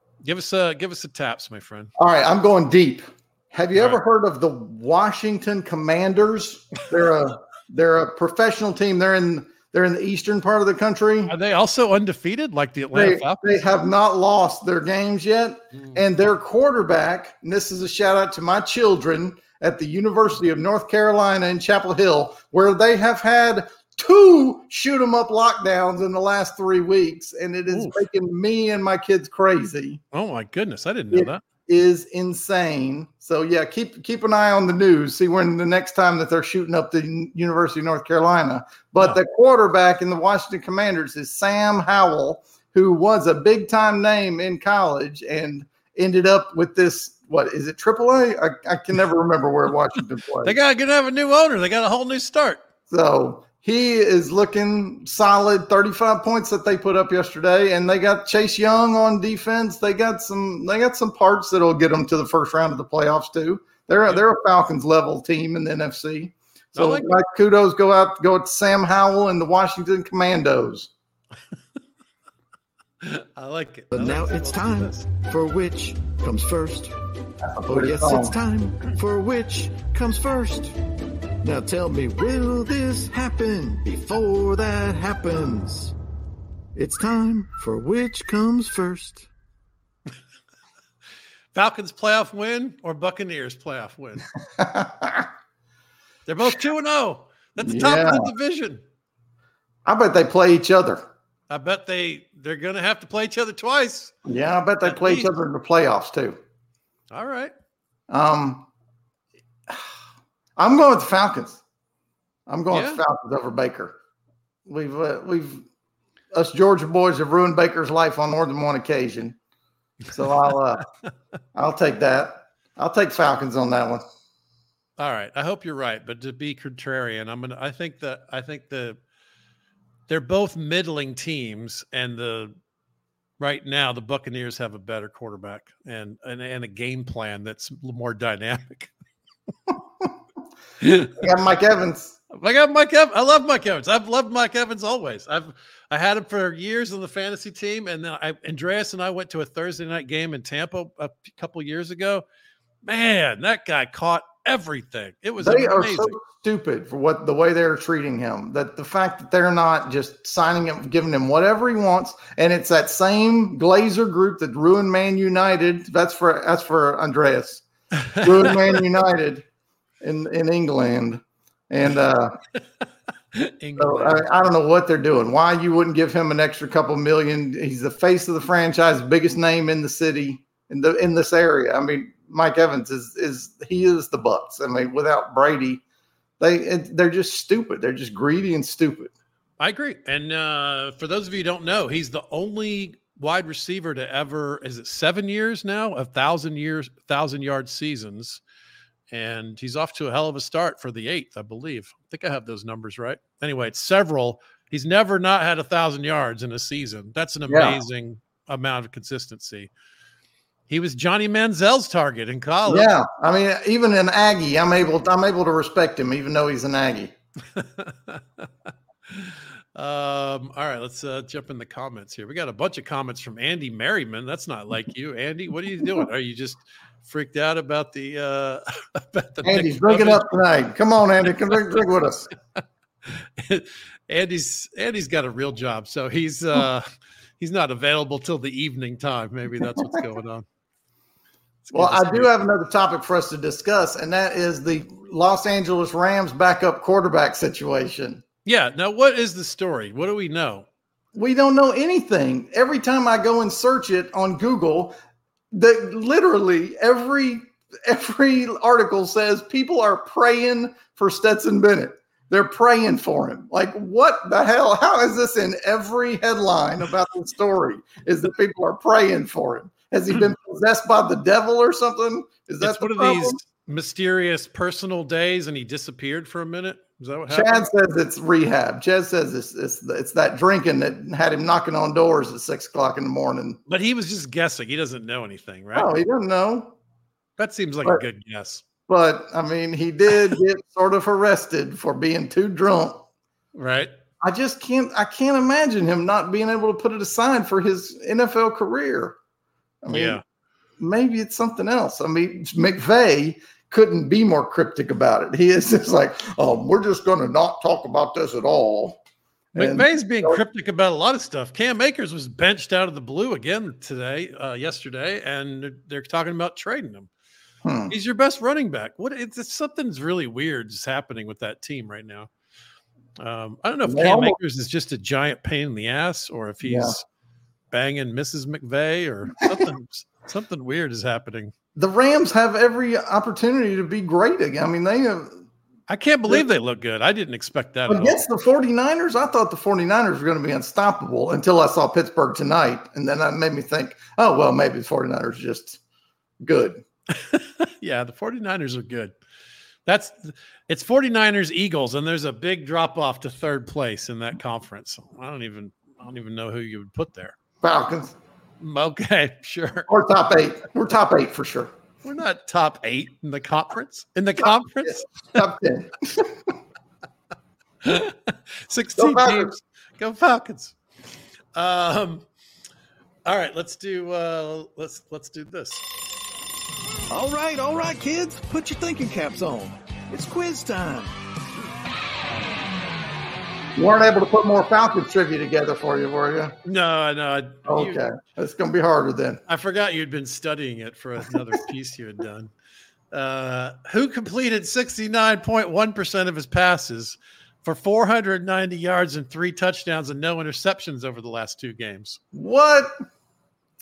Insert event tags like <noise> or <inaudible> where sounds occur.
Give us a give us a taps, my friend. All right, I'm going deep. Have you All ever right. heard of the Washington Commanders? They're a <laughs> they're a professional team. They're in they're in the eastern part of the country. Are they also undefeated like the Atlanta They, Falcons? they have not lost their games yet. Mm. And their quarterback, and this is a shout out to my children at the University of North Carolina in Chapel Hill, where they have had two shoot 'em up lockdowns in the last three weeks, and it is Oof. making me and my kids crazy. Oh my goodness, I didn't know It- that. Is insane. So yeah, keep keep an eye on the news. See when the next time that they're shooting up the University of North Carolina. But the quarterback in the Washington Commanders is Sam Howell, who was a big time name in college and ended up with this. What is it? AAA? I, I can never remember where Washington played. <laughs> They got to have a new owner. They got a whole new start. So he is looking solid. 35 points that they put up yesterday, and they got Chase Young on defense. They got some. They got some parts that'll get them to the first round of the playoffs too. They're Yeah. they're a Falcons level team in the NFC. So like my kudos go out go to Sam Howell and the Washington Commandos. <laughs> I like it. But I now it. it's time for which comes first. Oh, yes, song. it's time for which comes first. Now tell me, will this happen before that happens? It's time for which comes first. <laughs> Falcons playoff win or Buccaneers playoff win. <laughs> They're both two and zero. That's the top of the division. I bet they play each other. I bet they they're going to have to play each other twice. Yeah, I bet they At play each other in the playoffs too. All right. Um, <sighs> I'm going with the Falcons. I'm going Yeah. with Falcons over Baker. We've uh, we've us Georgia boys have ruined Baker's life on more than one occasion. So I'll uh, <laughs> I'll take that. I'll take Falcons on that one. All right. I hope you're right, but to be contrarian, I'm gonna. I think that I think the they're both middling teams, and the right now the Buccaneers have a better quarterback and and, and a game plan that's more dynamic. I got Mike Evans. <laughs> I got Mike Evans. I love Mike Evans. I've loved Mike Evans always. I've I had him for years on the fantasy team, and then I, Andreas and I went to a Thursday night game in Tampa a couple years ago. Man, that guy caught everything. It was They are so stupid for what the way they're treating him. That the fact that they're not just signing him, giving him whatever he wants, and it's that same Glazer group that ruined Man United. That's for that's for Andreas. <laughs> ruined Man United in in England, and uh, <laughs> so I, I don't know what they're doing. Why you wouldn't give him an extra couple million? He's the face of the franchise, biggest name in the city in the in this area. I mean, Mike Evans is is he is the Bucks. I mean, without Brady, they they're just stupid. They're just greedy and stupid. I agree. And uh, for those of you who don't know, he's the only wide receiver to ever is it seven years now, a thousand years, thousand yard seasons. And he's off to a hell of a start for the eighth, I believe. I think I have those numbers right. Anyway, it's several. He's never not had a thousand yards in a season. That's an Yeah. amazing amount of consistency. He was Johnny Manziel's target in college. Yeah, I mean, even an Aggie, I'm able I'm able to respect him, even though he's an Aggie. <laughs> um, all right, let's uh, jump in the comments here. We got a bunch of comments from Andy Merriman. That's not like you, Andy. What are you doing? Are you just freaked out about the uh, <laughs> about the Andy's drinking up tonight. Come on, Andy, come drink, drink with us. <laughs> Andy's Andy's got a real job, so he's uh, he's not available till the evening time. Maybe that's what's going on. Well, I do have another topic for us to discuss, and that is the Los Angeles Rams backup quarterback situation. Yeah. Now, what is the story? What do we know? We don't know anything. Every time I go and search it on Google, that literally every every article says people are praying for Stetson Bennett. They're praying for him. Like, what the hell? How is this in every headline about the story? Is that people are praying for him? Has he <clears throat> been possessed by the devil or something? Is that It's one of these mysterious personal days, and he disappeared for a minute. Is that what Chad says it's rehab. Chad says it's, it's it's that drinking that had him knocking on doors at six o'clock in the morning. But he was just guessing. He doesn't know anything, right? Oh, he doesn't know. that seems like but- a good guess, But I mean, he did get sort of arrested for being too drunk. right? I just can't. I can't imagine him not being able to put it aside for his NFL career. I mean, yeah. maybe it's something else. I mean, McVay couldn't be more cryptic about it. He is just like, oh, we're just going to not talk about this at all. McVay's being cryptic about a lot of stuff. Cam Akers was benched out of the blue again today, uh, yesterday, and they're, they're talking about trading him. Hmm. He's your best running back. What? It's, it's something's really weird is happening with that team right now. Um, I don't know if They Cam almost- Akers is just a giant pain in the ass, or if he's Yeah. Banging Mrs. McVay or something. something weird is happening. The Rams have every opportunity to be great again. I mean, they have I can't believe they look good. I didn't expect that. At all. against the 49ers. I thought the 49ers were going to be unstoppable until I saw Pittsburgh tonight. And then that made me think, oh, well, maybe the 49ers are just good. <laughs> yeah, the 49ers are good. That's it's 49ers Eagles and there's a big drop off to third place in that conference. I don't even I don't even know who you would put there. Falcons Okay, <laughs> sure. We're top eight. We're top eight for sure. We're not top 8 in the conference. In the conference, Top 10. <laughs> 16 Falcons. teams. Go Falcons. Um all right, let's do uh let's let's do this. All right, all right, kids, put your thinking caps on. It's quiz time. You weren't able to put more Falcons trivia together for you, were you? No, no. I- you- Okay. It's going to be harder then. I forgot you'd been studying it for another piece you had done. Uh, who completed 69.1% of his passes for 490 yards and three touchdowns and no interceptions over the last two games? What?